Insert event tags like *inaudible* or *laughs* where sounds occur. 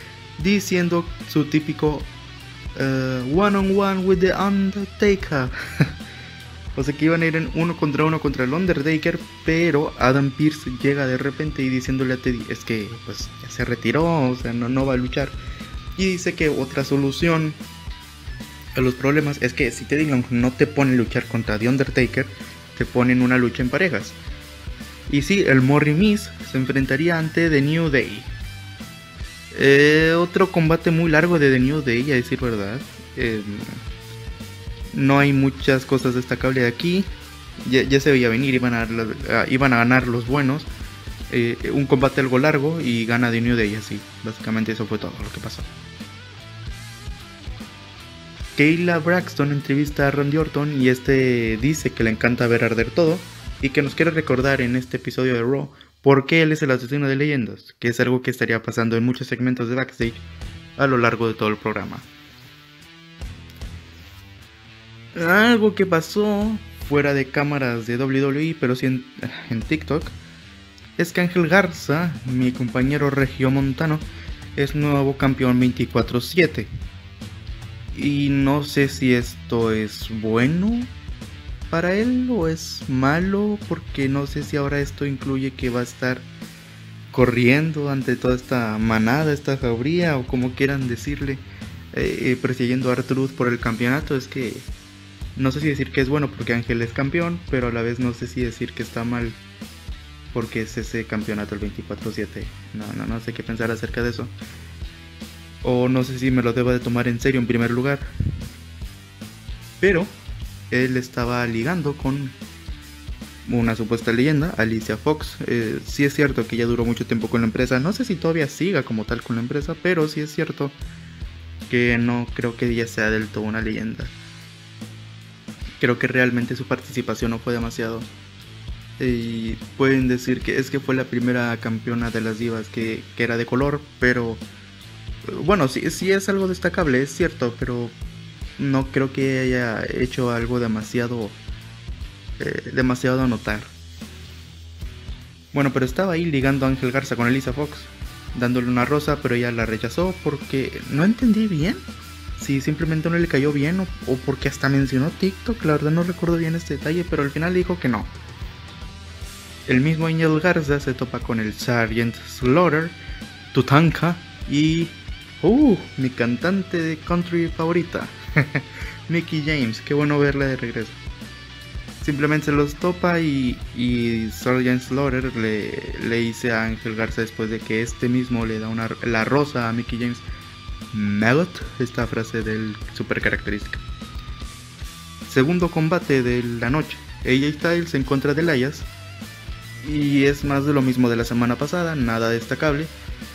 diciendo su típico uh, one on one with the Undertaker. *laughs* O sea que iban a ir en uno contra uno contra el Undertaker, pero Adam Pierce llega de repente y diciéndole a Teddy, es que pues se retiró, o sea, no, no va a luchar. Y dice que otra solución a los problemas es que si Teddy Long no te pone a luchar contra The Undertaker, te pone en una lucha en parejas. Y sí, el Morri Miss se enfrentaría ante The New Day. Eh, otro combate muy largo de The New Day, a decir verdad. Eh, no hay muchas cosas destacables aquí. Ya, se veía venir, iban a, iban a ganar los buenos. Eh, un combate algo largo y gana The New Day así. Básicamente eso fue todo lo que pasó. Kayla Braxton entrevista a Randy Orton y este dice que le encanta ver arder todo y que nos quiere recordar en este episodio de Raw por qué él es el asesino de leyendas, que es algo que estaría pasando en muchos segmentos de backstage a lo largo de todo el programa. Algo que pasó fuera de cámaras de WWE, pero sí en, en TikTok, es que Ángel Garza, mi compañero regio montano, es nuevo campeón 24-7. Y no sé si esto es bueno para él o es malo, porque no sé si ahora esto incluye que va a estar corriendo ante toda esta manada, esta jauría, o como quieran decirle, eh, eh, persiguiendo a Arturus por el campeonato. Es que no sé si decir que es bueno porque Ángel es campeón, pero a la vez no sé si decir que está mal porque es ese campeonato el 24-7. No, no, no sé qué pensar acerca de eso. O no sé si me lo debo de tomar en serio en primer lugar. Pero él estaba ligando con una supuesta leyenda, Alicia Fox. Eh, sí es cierto que ya duró mucho tiempo con la empresa. No sé si todavía siga como tal con la empresa, pero sí es cierto que no creo que ella sea del todo una leyenda. Creo que realmente su participación no fue demasiado. Y pueden decir que es que fue la primera campeona de las divas que era de color, pero bueno, sí, sí es algo destacable, es cierto, pero no creo que haya hecho algo demasiado, eh, demasiado a notar. Bueno, pero estaba ahí ligando a Ángel Garza con Elisa Fox, dándole una rosa, pero ella la rechazó porque no entendí bien si simplemente no le cayó bien o, o, porque hasta mencionó TikTok, la verdad no recuerdo bien este detalle, pero al final dijo que no. El mismo Ángel Garza se topa con el Sergeant Slaughter, Tutanka y Uh, mi cantante de country favorita, *laughs* Mickey James, qué bueno verla de regreso. Simplemente se los topa y, y Sgt. Slaughter le, le dice a Ángel Garza después de que este mismo le da una, la rosa a Mickey James. Maggot, esta frase del super característica. Segundo combate de la noche. AJ Styles en contra de Layas. Y es más de lo mismo de la semana pasada, nada destacable